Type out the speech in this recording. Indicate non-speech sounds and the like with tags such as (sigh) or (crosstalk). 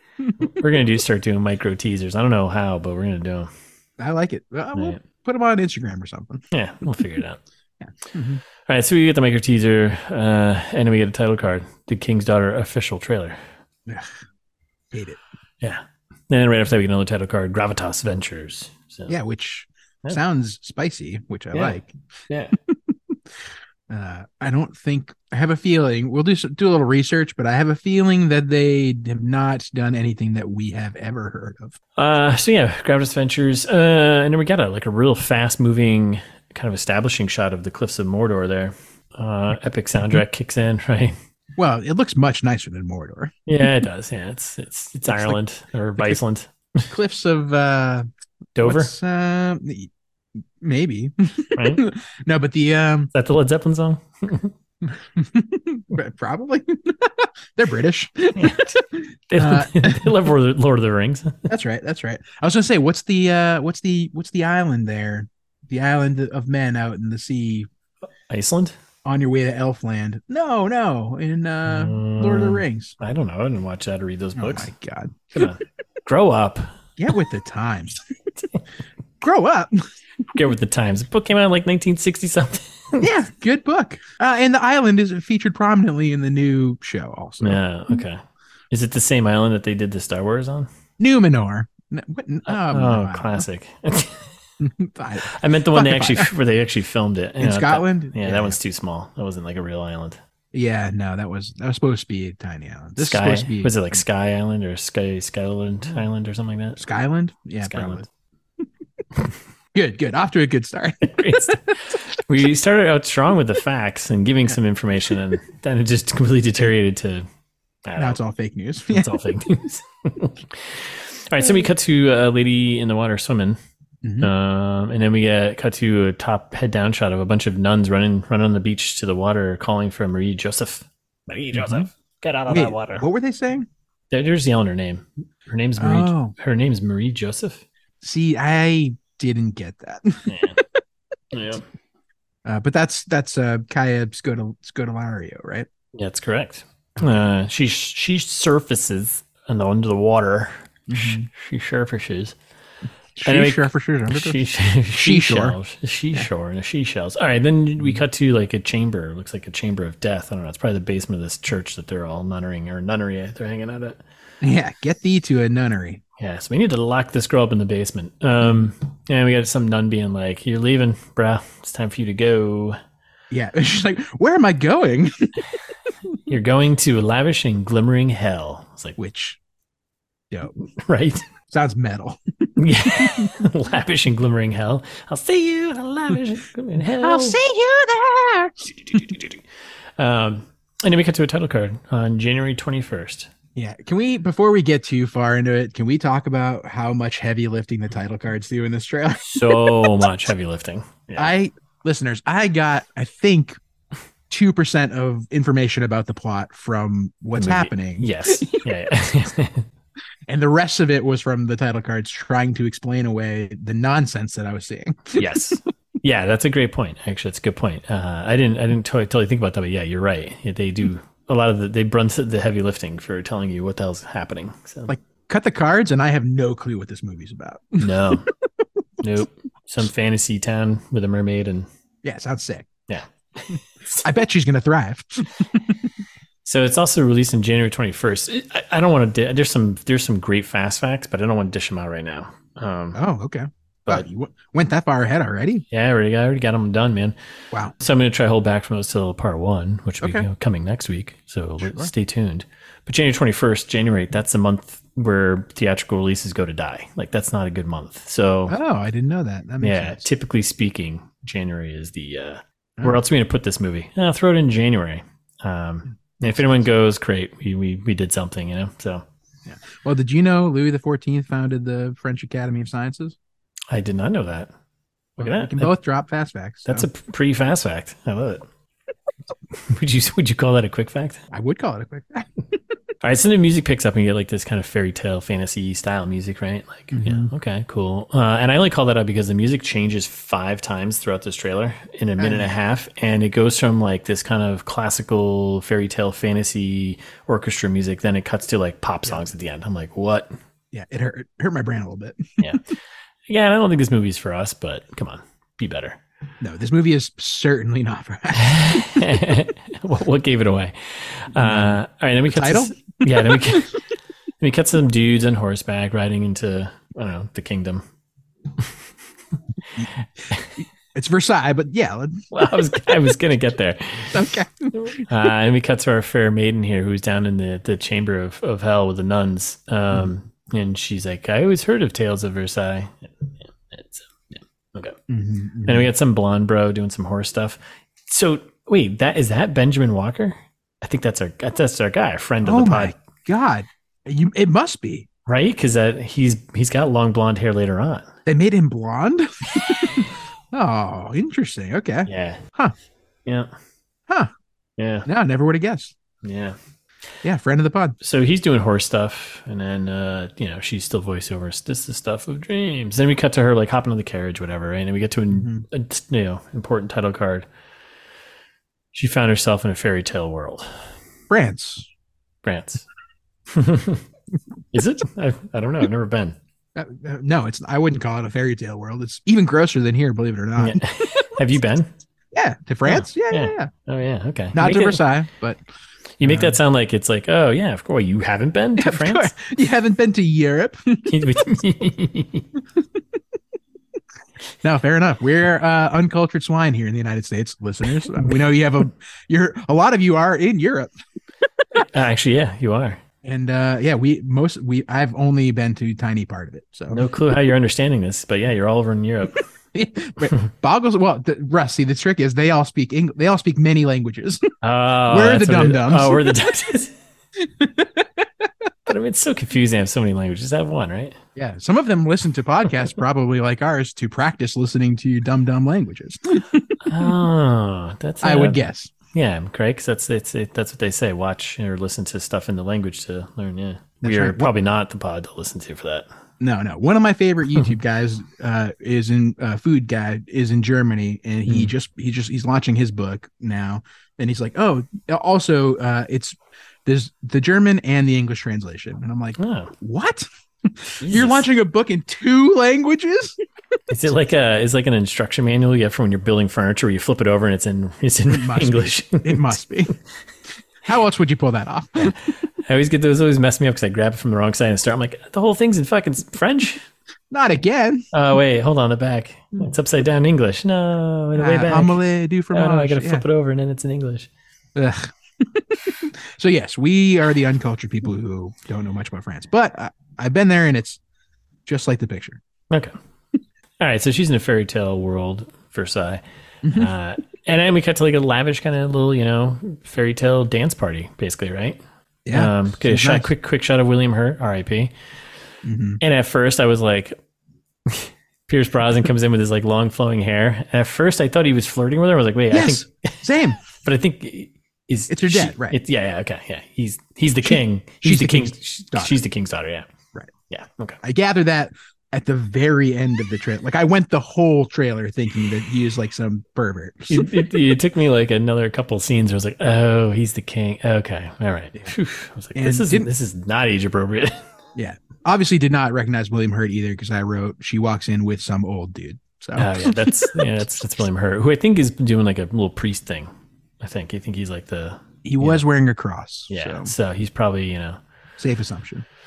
we're gonna do start doing micro teasers. I don't know how, but we're gonna do them. I like it. Well, we'll Yeah. put them on Instagram or something. Yeah, we'll figure it out. (laughs) Yeah. All Mhm. right, so we get the micro teaser, uh, and then we get a title card, the King's Daughter official trailer. Hate it. Yeah. And then right after that, we get another title card, Gravitas Ventures. So, Yeah, which Yeah. sounds spicy, which I Yeah. like. yeah. Uh, I don't think I have a feeling we'll do s- do a little research, but I have a feeling that they have not done anything that we have ever heard of. Uh, so yeah, Gravitas Ventures, uh, and then we got a like a real fast moving kind of establishing shot of the Cliffs of Mordor there. Uh, Mm-hmm. epic soundtrack kicks in, (laughs) right? Well, it looks much nicer than (laughs) Mordor. Yeah, it does. Yeah, it's it's it's like- Ireland or a- Iceland, Cliffs of uh, Dover, what's, uh, the- maybe right? Is (laughs) no, but the um, that the Led (laughs) Zeppelin song? probably (laughs) they're (laughs) British. They, Uh, (laughs) they love Lord of, the- Lord of the Rings. That's right. That's right. I was gonna say, what's the uh, what's the what's the island there? The island of men out in the sea Iceland? on your way to Elfland. No, no, in uh, Lord of the Mm, Rings. I don't know. I didn't watch that or read those Oh books. my god! Come on. Grow up. Get with the (laughs) times. Grow up. Get with the times. The book came out in like 1960 something. Yeah, (laughs) good book. Uh, and the island is featured prominently in the new show. Also, (laughs) (laughs) Yeah, okay. Is it the same island that they did the Star Wars on? Numenor. N- What? n- Oh, oh, no, classic. (laughs) (laughs) I- I meant the one they Fuck if actually where they actually filmed it. Yeah, in that- Scotland. yeah, that one's too small. That wasn't like a real island. Yeah, no, that was that was supposed to be a tiny island. This Sky is supposed to be was it like Sky Island or Sky Skyland Island or something like that? Skyland? Yeah, Skyland. (laughs) probably. Good, good. Off to a good start. (laughs) Great stuff. we started out strong with the facts and giving some information, and then it just completely deteriorated to I Now don't- it's all fake news. (laughs) That's all fake news. (laughs) all right, so we cut to a lady in the water swimming, Mhm. um, and then we get cut to a top head down shot of a bunch of nuns running running on the beach to the water, calling for Marie Joseph. Marie Joseph, get out of Mm-hmm. Wait, that water! What were they saying? They're they're just yelling her name. Her name's Marie. Oh, Her name's Marie Joseph. see, I didn't get that. (laughs) Yeah. (laughs) yeah, Uh, but that's that's uh, Kaya Scodel- Scodelario, right? that's correct. Uh, she she surfaces and under the water. Mhm. She surfaces. She Mm-hmm. Anyway, sure for sure. remember (laughs) she, this? she, she shore. shells. She shore and she shells. All right, then we cut to like a chamber. It looks like a chamber of death. I don't know. It's probably the basement of this church that they're all nunnerying or nunnery they're hanging out at. Yeah, get thee to a nunnery. Yeah, so we need to lock this girl up in the basement. Um, and we got some nun being like, "You're leaving, bruh. It's time for you to go. Yeah, (laughs) she's like, where am I going? (laughs) You're going to a lavish and glimmering hell." It's like, (laughs) Which, yo, right? (laughs) sounds metal. Yeah, lavish and glimmering hell. I'll see you in a lavish and glimmering hell. you there. Um, and then we cut to a title card on January 21st. Yeah, can we before we get too far into it, can we talk about how much heavy lifting the title cards do in this trailer? So much heavy lifting. Yeah. I listeners, I got I think two percent of information about the plot from what's movie. happening, yes. Yeah. yeah. (laughs) and the rest of it was from the title cards trying to explain away the nonsense that I was seeing. yes. Yeah, that's a great point. Actually, that's a good point. Uh, I didn't I didn't totally, totally think about that, but yeah, you're right. Yeah, they do a lot of the they brunt the heavy lifting for telling you what the hell's happening. So Like- Cut the cards, and I have no clue what this movie's about. (laughs) no. nope. Some fantasy town with a mermaid and Yeah, sounds sick. Yeah. (laughs) I bet she's gonna thrive. So it's also released in January 21st. It- I, I don't want to. Di- there's some there's some great fast facts, but I don't want to dish them out right now. Um, Oh, okay. But But- you w- went that far ahead already. yeah, I already, I already got them done, man. Wow. So I'm going to try to hold back from those till part one, which will Okay. be coming next week. So Sure. stay tuned. But January 21st, January, that's the month where theatrical releases go to die. Like that's not a good month. So Oh, I didn't know that. That makes yeah, sense. typically speaking, January is the uh, Oh. where else are we going to put this movie? Uh, throw it in January. Um, and if anyone goes, great. We, we we did something, you know. So Well, did you know Louis the Fourteenth founded the French Academy of Sciences? I did not know that. Look Well, We at that. can That- both drop fast facts. That's so a pretty fast fact. I love it. (laughs) would you would you call that a quick fact? I would call it a quick fact. All right, so the music picks up and you get like this kind of fairy tale fantasy style music, right? Like, Mhm. yeah, okay, cool. Uh, and I only call that out because the music changes five times throughout this trailer in a minute and a half, and it goes from like this kind of classical fairy tale fantasy orchestra music, then it cuts to like pop songs at the end. I'm like, what? Yeah, it hurt it hurt my brain a little bit. Yeah, I don't think this movie's for us, but come on, be better. No, this movie is certainly not for (laughs) (laughs) what, what gave it away? Uh, all right, then we cut title? To, yeah, then we cut, (laughs) then we cut some dudes on horseback riding into I don't know the kingdom. (laughs) It's Versailles, but yeah, let- Well, I was I was gonna get there, okay. uh, and we cut to our fair maiden here, who's down in the the chamber of, of hell with the nuns, um, Hmm. and she's like, I always heard of tales of Versailles. Yeah, it's- yeah, okay, Mhm, and mhm. we got some blonde bro doing some horse stuff. So wait, that is that Benjamin Walker? I think that's our that's our guy, friend of Oh the my pod. God, you it must be. Right, because that he's he's got long blonde hair later on. They made him blonde. (laughs) oh, interesting. Okay. Yeah. Huh. Yeah. Huh. Yeah. No, never would have guessed. Yeah. Yeah, friend of the pod. So he's doing horse stuff, and then uh, you know she's still voiceovers. This is the stuff of dreams. Then we cut to her like hopping on the carriage, whatever, right? and then we get to an Mm-hmm. a, you know important title card. She found herself in a fairy tale world, France. (laughs) France. is it? I, I don't know. I've never been. Uh, uh, no, it's I wouldn't call it a fairy tale world. It's even grosser than here, believe it or not. Yeah, Yeah. (laughs) Have you been? to France. Yeah, yeah, yeah. yeah. Oh yeah. Okay. You Not make to that- Versailles, but (laughs) You make Uh, that sound like it's like, oh yeah, of course you haven't been (laughs) to Of France. course. you haven't been to (laughs) Europe. (laughs) no, fair enough. We're uh, uncultured swine here in the United States, listeners. Uh, we know you have a you're a lot of you are in Europe. Uh, Actually, yeah, you are. And uh, yeah, we most we I've only been to a tiny part of it. So No clue how you're understanding this, but yeah, you're all over in Europe. (laughs) But boggles well the, Russ, see the trick is they all speak English they all speak many languages. (laughs) Oh, We're that's the what it- dum-dums. Oh, we're the dum dums. (laughs) But I mean, it's so confusing. I have so many languages. I have one, right? Yeah, some of them listen to podcasts probably like ours to practice listening to dumb dumb (laughs) languages. Oh, that's. I uh, would guess. Yeah, correct. 'cause that's it's, it, that's what they say. Watch or listen to stuff in the language to learn. Yeah, That's we are right. probably not the pod to listen to for that. No, no. One of my (laughs) favorite YouTube guys uh, is in uh, food guy is in Germany, and he Hmm. just he just he's launching his book now, and he's like, oh, also uh, it's there's the German and the English translation, and I'm like, Oh, what? You're Jesus. launching a book in two languages? Is it like a is like an instruction manual you have for when you're building furniture? Where you flip it over and it's in it's in It must be. English. (laughs) It must be. How else would you pull that off? I always get those. Always mess me up because I grab it from the wrong side and start. I'm like, the whole thing's in fucking French. Not again. Oh wait, hold on, the back. It's upside down English. No, the way Uh, back. Oh, omelette du No, no, I fromage. gotta Yeah. flip it over and then it's in English. Ugh. (laughs) so yes, we are the uncultured people who don't know much about France, but I, I've been there and it's just like the picture. (laughs) Okay. All right. So she's in a fairy tale world, Versailles. Mm-hmm. Uh, and then we cut to like a lavish kind of little, you know, fairy tale dance party, basically, right? Yeah, Um, get a seems shot, nice. quick, quick shot of William Hurt, R.I.P. Mhm. And at first, I was like, (laughs) Pierce Brosnan comes in with his like long flowing hair. And at first, I thought he was flirting with her. I was like, wait, I yes, think, same. but I think is It's her she- dad, right. It's, yeah, yeah, okay, yeah. He's he's the king. she's She's the, the king. king's daughter. She's the king's daughter. Yeah, Right. Yeah. Okay. I gather that at the very end of the trailer. Like I went the whole trailer thinking that he was like some pervert. it, it, it took me like another couple scenes where I was like, oh, he's the king. Okay. All right. Phew. I was like, And this is didn't- Oh. this is not age appropriate. (laughs) Obviously, did not recognize William Hurt either because I wrote she walks in with some old dude. So Oh yeah, that's yeah, that's that's William Hurt, who I think is doing like a little priest thing. I think. I think he's like the he was wearing a cross. yeah. so, So, he's probably, you know safe assumption.